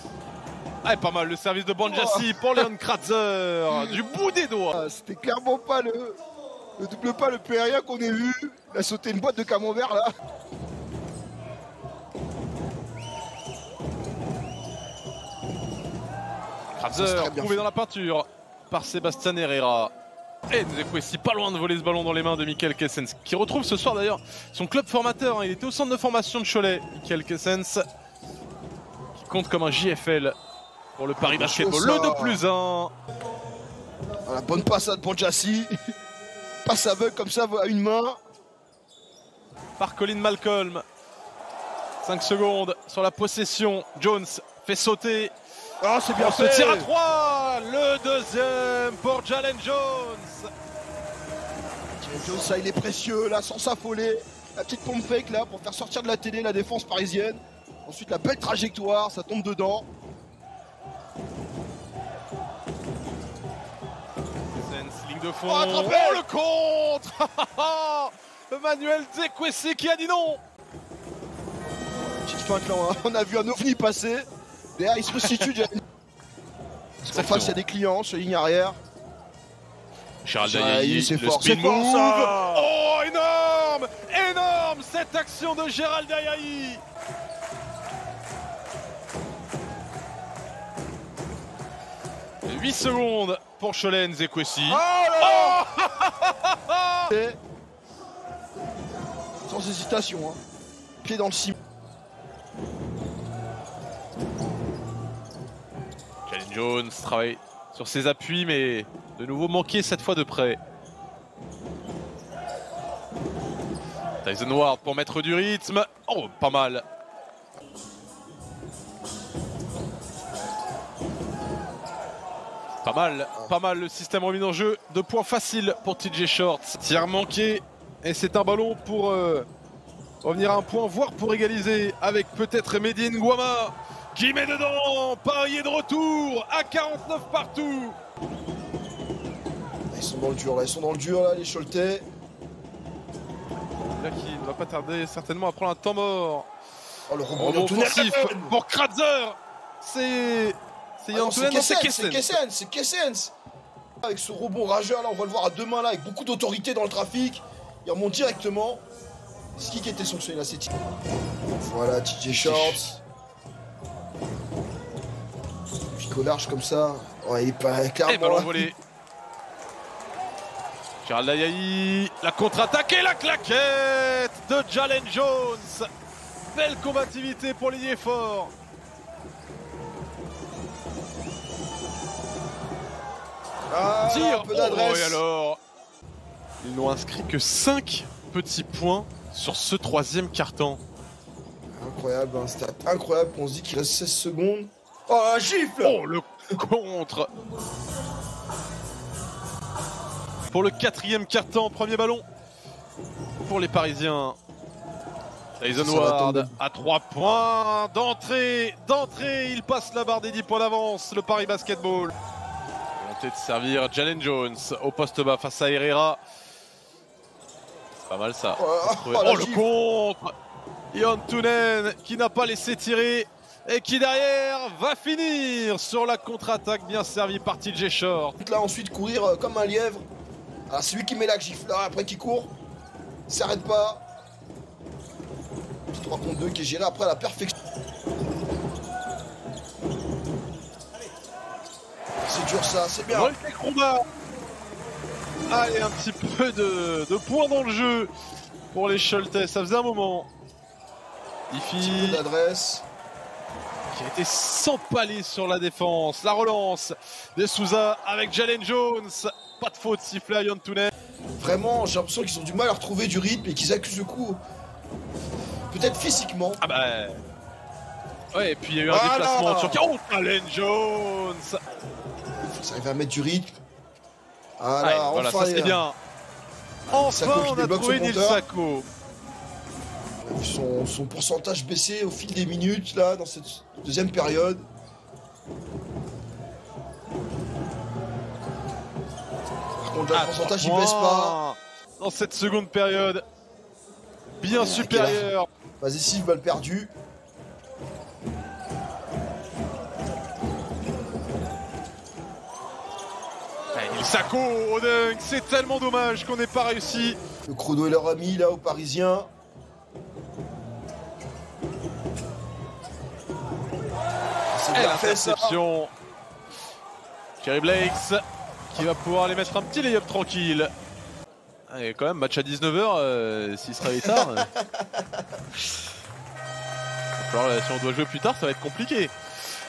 Ah, pas mal le service de Banjassi pour Leon Kratzer du bout des doigts. Ah, C'était clairement pas le, le double pas le plus aérien qu'on ait vu. Il a sauté une boîte de camembert là. Bien trouvé dans la peinture par Sébastien Herrera. Et Nzekwesi pas loin de voler ce ballon dans les mains de Michael Kessens qui retrouve ce soir d'ailleurs son club formateur. hein. Il était au centre de formation de Cholet, Michael Kessens qui compte comme un JFL pour le Paris Attention, Basketball. Le ça. 2 plus 1. Voilà, bonne passade pour Jassy. Passe aveugle comme ça à une main. par Colin Malcolm. 5 secondes sur la possession. Jones fait sauter. Ah, c'est bien On se fait. tire à 3. Le deuxième pour Jalen Jones. James Jones, ça, il est précieux là, sans s'affoler. La petite pompe fake là pour faire sortir de la télé la défense parisienne. Ensuite, la belle trajectoire, ça tombe dedans. Sens, ligne de fond. Oh, attrapé Oh, le contre Manuel Zekwesi qui a dit non. Petite feinte là, on a vu un ovni passer. Derrière, il se. Parce qu'en face, il y a des clients sur ligne arrière. Charles Dayayi, c'est fort, c'est fort, ça. Oh, énorme Énorme cette action de Gérald Dayayi Et 8 secondes pour Cholen Zekwesi. Oh là là Et- Sans hésitation. Hein. Pied dans le ciment. Jones travaille sur ses appuis, mais de nouveau manqué cette fois de près. Tyson Ward pour mettre du rythme. Oh, pas mal. Pas mal, pas mal le système remis en jeu. Deux points faciles pour TJ Shorts. Tir manqué. Et c'est un ballon pour euh, revenir à un point, voire pour égaliser avec peut-être Medine Guama qui met dedans. Paris est de retour à 49 partout. Ils sont dans le dur là, ils sont dans le dur là, les Choletais. Là qui ne va pas tarder certainement à prendre un temps mort. Oh le rebond d'Antunen. offensif pour Kratzer. C'est. C'est Ah c'est c'est Kessens. C'est Kessens. Avec ce rebond rageur là, on va le voir à deux mains là, avec beaucoup d'autorité dans le trafic. Il remonte directement. Ce qui était sanctionné là, c'est Voilà, TJ Shorts. Large comme ça. Oh, il est pas Et clairement. ballon là. volé. Gérald Layaï, la contre-attaque et la claquette de Jalen Jones. Belle combativité pour l'ailier fort. Ah, un peu Oh, d'adresse. et alors Ils n'ont inscrit que 5 petits points sur ce troisième carton. Incroyable, un stat incroyable. On se dit qu'il reste 16 secondes. Oh, un gifle Oh, le contre Pour le quatrième carton, premier ballon pour les Parisiens. Tyson Ward à 3 points d'entrée. D'entrée, il passe la barre des 10 points d'avance, le Paris Basketball. Volonté de servir Jalen Jones au poste bas face à Herrera. C'est pas mal ça. Oh, Oh, oh, le contre Ion Tunen qui n'a pas laissé tirer et qui derrière va finir sur la contre-attaque bien servie par TJ Short. Là, ensuite, courir euh, comme un lièvre. Ah, celui qui met la gifle là, après qui court. Il s'arrête pas. Petit 3 contre 2 qui est géré après à la perfection. C'est dur ça, c'est bien. Allez, un petit peu de, de points dans le jeu pour les Schultes, ça faisait un moment. Petit peu Ifi d'adresse. Qui a été s'empaler sur la défense. La relance de Souza avec Jalen Jones. Pas de faute, sifflet à Ion Tunen. Vraiment, j'ai l'impression qu'ils ont du mal à retrouver du rythme et qu'ils accusent le coup. Peut-être physiquement. Ah bah. Ouais, et puis il y a eu un Voilà. déplacement sur. Oh, Jalen Jones Faut qu'ils arrivent à mettre du rythme. Ah Ouais, là, voilà, enfin, ça c'est il- bien. Enfin, on a trouvé Nil compteur. Son, son pourcentage baisser au fil des minutes là dans cette deuxième période. Par contre, là, Ah, le pourcentage il baisse pas. Dans cette seconde période. Bien supérieur. Vas-y, 6 balles perdues. Nil Sako au dunk. C'est tellement dommage qu'on n'ait pas réussi. Le chrono est leur ami là aux Parisiens. L'interception. Kerry Blakes qui va pouvoir les mettre un petit lay-up tranquille. Ah, Et quand même, match à 19h, s'il se réveille tard. euh. Falloir, euh, si on doit jouer plus tard, ça va être compliqué.